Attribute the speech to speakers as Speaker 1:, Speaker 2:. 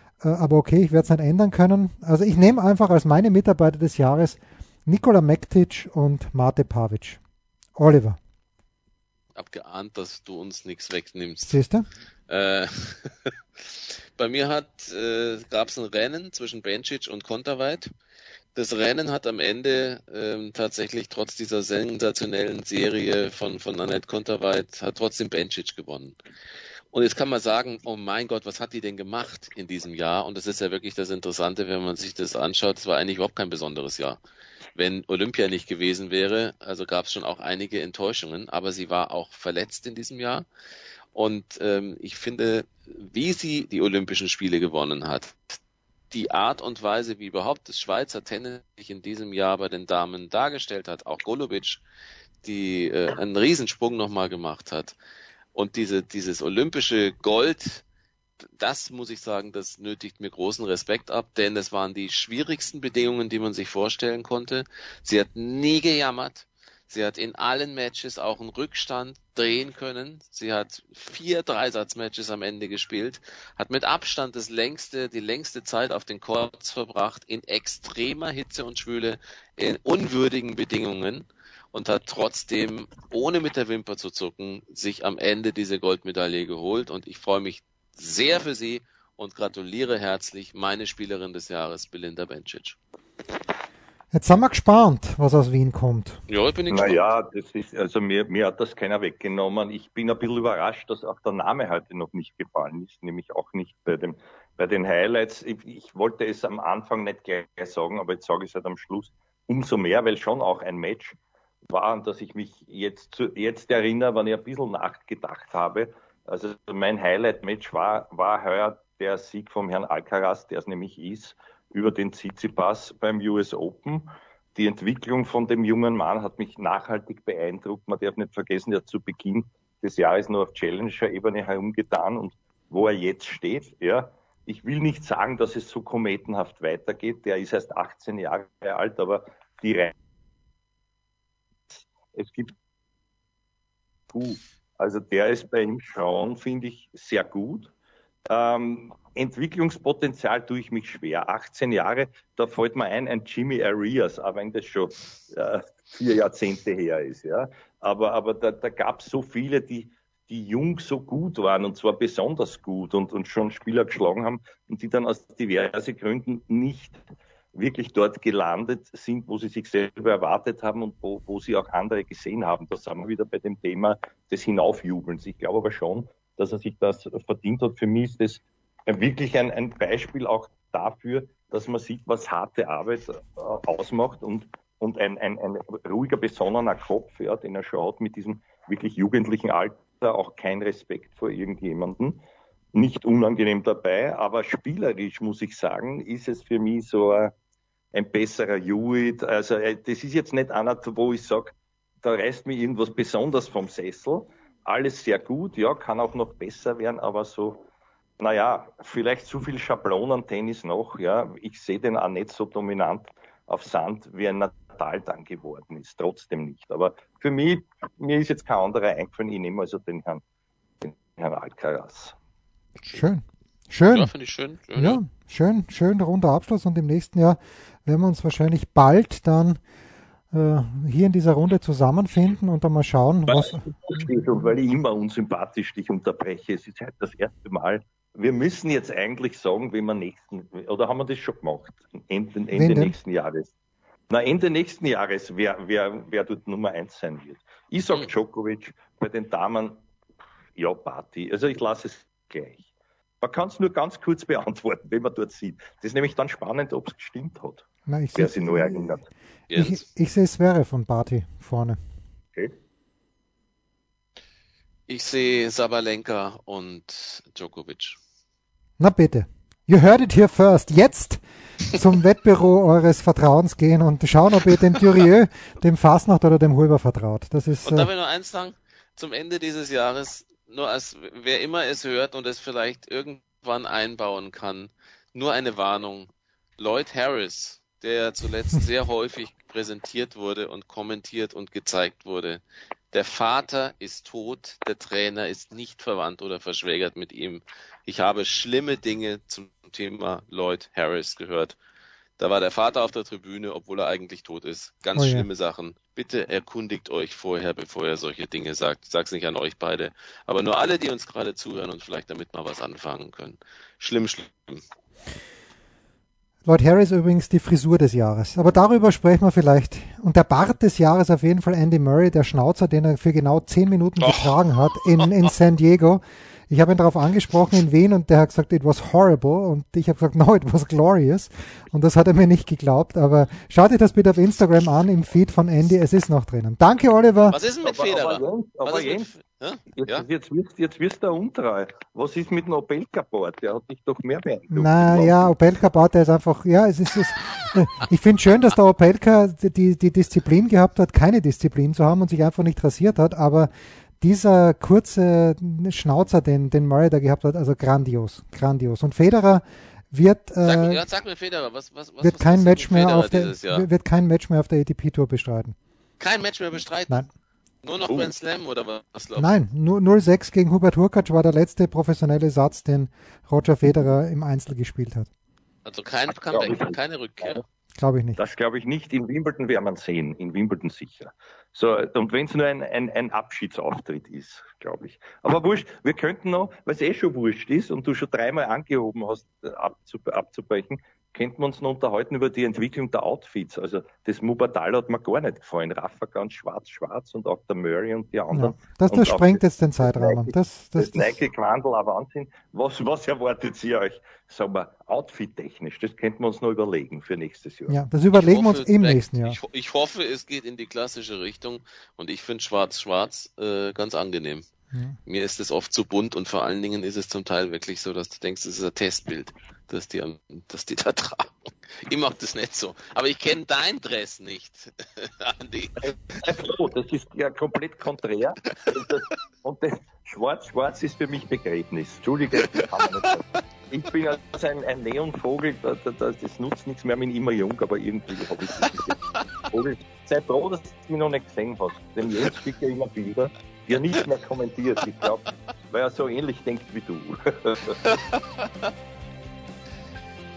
Speaker 1: Äh, aber okay, ich werde es nicht ändern können. Also ich nehme einfach als meine Mitarbeiter des Jahres Nikola Mektic und Mate Pavic. Oliver.
Speaker 2: Hab geahnt, dass du uns nichts wegnimmst.
Speaker 1: Siehst du?
Speaker 2: Äh, Bei mir hat äh, gab es ein Rennen zwischen Bencic und Konterweit. Das Rennen hat am Ende ähm, tatsächlich trotz dieser sensationellen Serie von, von Annette Konterweit hat trotzdem Bencic gewonnen. Und jetzt kann man sagen, oh mein Gott, was hat die denn gemacht in diesem Jahr? Und das ist ja wirklich das Interessante, wenn man sich das anschaut. Es war eigentlich überhaupt kein besonderes Jahr. Wenn Olympia nicht gewesen wäre, also gab es schon auch einige Enttäuschungen, aber sie war auch verletzt in diesem Jahr. Und ähm, ich finde, wie sie die Olympischen Spiele gewonnen hat, die Art und Weise, wie überhaupt das Schweizer Tennis sich in diesem Jahr bei den Damen dargestellt hat, auch Golubic, die äh, einen Riesensprung nochmal gemacht hat. Und diese, dieses olympische Gold, das muss ich sagen, das nötigt mir großen Respekt ab, denn es waren die schwierigsten Bedingungen, die man sich vorstellen konnte. Sie hat nie gejammert. Sie hat in allen Matches auch einen Rückstand drehen können. Sie hat vier Dreisatzmatches am Ende gespielt, hat mit Abstand das längste, die längste Zeit auf den Courts verbracht, in extremer Hitze und Schwüle, in unwürdigen Bedingungen und hat trotzdem, ohne mit der Wimper zu zucken, sich am Ende diese Goldmedaille geholt. Und ich freue mich sehr für sie und gratuliere herzlich meine Spielerin des Jahres, Belinda Bencic.
Speaker 1: Jetzt sind wir gespannt, was aus Wien kommt.
Speaker 3: Ja, ich bin ich gespannt. Naja, das ist, also mir, mir hat das keiner weggenommen. Ich bin ein bisschen überrascht, dass auch der Name heute noch nicht gefallen ist, nämlich auch nicht bei dem, bei den Highlights. Ich, ich wollte es am Anfang nicht gleich sagen, aber jetzt sage ich es halt am Schluss. Umso mehr, weil schon auch ein Match war, an das ich mich jetzt, jetzt erinnere, wenn ich ein bisschen nachgedacht habe. Also mein Highlight-Match war, war heuer der Sieg vom Herrn Alcaraz, der es nämlich ist, über den Tsitsipas beim US Open. Die Entwicklung von dem jungen Mann hat mich nachhaltig beeindruckt. Man darf nicht vergessen, er hat zu Beginn des Jahres nur auf Challenger-Ebene herumgetan und wo er jetzt steht, ja. Ich will nicht sagen, dass es so kometenhaft weitergeht. Der ist erst 18 Jahre alt, aber die Reihe. Es gibt also der ist bei ihm Schauen, finde ich, sehr gut. Ähm, Entwicklungspotenzial tue ich mich schwer. 18 Jahre, da fällt mir ein, ein Jimmy Arias, auch wenn das schon äh, vier Jahrzehnte her ist. Ja. Aber, aber da, da gab es so viele, die, die jung so gut waren und zwar besonders gut und, und schon Spieler geschlagen haben und die dann aus diversen Gründen nicht wirklich dort gelandet sind, wo sie sich selber erwartet haben und wo, wo sie auch andere gesehen haben. Da sind wir wieder bei dem Thema des Hinaufjubelns. Ich glaube aber schon, dass er sich das verdient hat. Für mich ist das wirklich ein, ein Beispiel auch dafür, dass man sieht, was harte Arbeit äh, ausmacht und, und ein, ein, ein ruhiger, besonnener Kopf, ja, den er schon hat mit diesem wirklich jugendlichen Alter, auch kein Respekt vor irgendjemanden nicht unangenehm dabei, aber spielerisch muss ich sagen, ist es für mich so ein, ein besserer Hewitt. Also äh, das ist jetzt nicht einer, wo ich sage, da reißt mir irgendwas besonders vom Sessel. Alles sehr gut, ja, kann auch noch besser werden, aber so, naja, vielleicht zu viel Schablonen-Tennis noch, ja. Ich sehe den auch nicht so dominant auf Sand, wie ein Natal dann geworden ist. Trotzdem nicht. Aber für mich, mir ist jetzt kein anderer eingefallen, ich nehme also den Herrn, den Herrn Alcaraz.
Speaker 1: Schön. Schön.
Speaker 2: Ja, finde ich schön. schön
Speaker 1: ja, ja, schön, schön runder Abschluss und im nächsten Jahr werden wir uns wahrscheinlich bald dann hier in dieser Runde zusammenfinden und dann mal schauen,
Speaker 3: was. Weil ich immer unsympathisch dich unterbreche. Es ist halt das erste Mal. Wir müssen jetzt eigentlich sagen, wenn wir nächsten, oder haben wir das schon gemacht? Ende, Ende nächsten Jahres. Na, Ende nächsten Jahres, wer, wer, wer dort Nummer eins sein wird. Ich sage Djokovic, bei den Damen, ja, Party. Also ich lasse es gleich. Man kann es nur ganz kurz beantworten, wenn man dort sieht. Das ist nämlich dann spannend, ob es gestimmt hat.
Speaker 1: Ich
Speaker 3: wer sich nur erinnert.
Speaker 1: Ich, ich sehe Sverre von Barty vorne. Okay.
Speaker 2: Ich sehe Sabalenka und Djokovic.
Speaker 1: Na bitte. You heard it here first. Jetzt zum Wettbüro eures Vertrauens gehen und schauen, ob ihr dem Durieux, dem Fasnacht oder dem Huber vertraut. Das ist,
Speaker 2: und darf ich noch eins sagen? Zum Ende dieses Jahres nur als wer immer es hört und es vielleicht irgendwann einbauen kann, nur eine Warnung. Lloyd Harris, der zuletzt sehr häufig präsentiert wurde und kommentiert und gezeigt wurde. Der Vater ist tot, der Trainer ist nicht verwandt oder verschwägert mit ihm. Ich habe schlimme Dinge zum Thema Lloyd Harris gehört. Da war der Vater auf der Tribüne, obwohl er eigentlich tot ist. Ganz oh ja. schlimme Sachen bitte erkundigt euch vorher, bevor ihr solche Dinge sagt. Ich sag's nicht an euch beide, aber nur alle, die uns gerade zuhören und vielleicht damit mal was anfangen können. Schlimm, schlimm.
Speaker 1: Lord Harris übrigens die Frisur des Jahres. Aber darüber sprechen wir vielleicht. Und der Bart des Jahres auf jeden Fall Andy Murray, der Schnauzer, den er für genau zehn Minuten getragen hat in, in San Diego. Ich habe ihn darauf angesprochen, in Wien, und der hat gesagt, it was horrible. Und ich habe gesagt, no, it was glorious. Und das hat er mir nicht geglaubt. Aber schaut euch das bitte auf Instagram an, im Feed von Andy. Es ist noch drinnen. Danke, Oliver.
Speaker 2: Was ist denn mit Federer?
Speaker 3: Aber, aber, aber Jens, ja? Jetzt, ja? jetzt, wirst, jetzt wirst du untreu. Was ist mit dem Opelka-Bart? Der hat dich doch mehr beeindruckt.
Speaker 1: Na ja, Opelka-Bart, der ist einfach, ja, es ist, es, ich finde schön, dass der Opelka die, die Disziplin gehabt hat, keine Disziplin zu haben und sich einfach nicht rasiert hat, aber dieser kurze Schnauzer, den, den Murray da gehabt hat, also grandios, grandios. Und Federer wird, äh,
Speaker 2: sag, sag mir Federer, was, was,
Speaker 1: was, wird
Speaker 2: was
Speaker 1: kein Match mehr auf der, wird kein Match mehr auf der ATP Tour bestreiten.
Speaker 2: Kein Match mehr bestreiten?
Speaker 1: Nein.
Speaker 2: Nur noch oh. Grand Slam oder was?
Speaker 1: Nein, nur 0-6 gegen Hubert Hurkacz war der letzte professionelle Satz, den Roger Federer im Einzel gespielt hat.
Speaker 2: Also kein Comeback, keine Rückkehr.
Speaker 1: Glaube ich nicht.
Speaker 3: Das glaube ich nicht. In Wimbledon werden man sehen. In Wimbledon sicher. So, und wenn es nur ein, ein, ein Abschiedsauftritt ist, glaube ich. Aber wurscht, wir könnten noch, es eh schon wurscht ist und du schon dreimal angehoben hast, abzubrechen, könnten wir uns noch unterhalten über die Entwicklung der Outfits. Also das Mubadal hat mir gar nicht gefallen. Rafa ganz schwarz-schwarz und auch der Murray und die anderen. Ja,
Speaker 1: das, das sprengt jetzt den Zeitrahmen. Das,
Speaker 3: das, das, das Nike-Quandel, ein Wahnsinn. Was, was erwartet ihr euch? Sagen wir, outfit-technisch, das könnten wir uns noch überlegen für nächstes Jahr.
Speaker 1: Ja, das überlegen hoffe, wir uns im nächsten Jahr.
Speaker 2: Ich, ich, hoffe, es geht in die klassische Richtung und ich finde schwarz-schwarz äh, ganz angenehm. Ja. Mir ist es oft zu bunt und vor allen Dingen ist es zum Teil wirklich so, dass du denkst, es ist ein Testbild, das die, das die da tragen. Ich mag das nicht so. Aber ich kenne dein Dress nicht,
Speaker 3: Andi. Oh, das ist ja komplett konträr. Und, das, und das Schwarz-Schwarz ist für mich Begräbnis. Entschuldige. Ich bin also ein, ein Neonvogel, das, das, nutzt nichts mehr, ich bin immer jung, aber irgendwie habe ich das Vogel. Sei froh, dass du mich noch nicht gesehen hast. Denn jetzt schicke ich immer Bilder ja nicht mehr kommentiert. Ich glaube, weil er so ähnlich denkt wie du.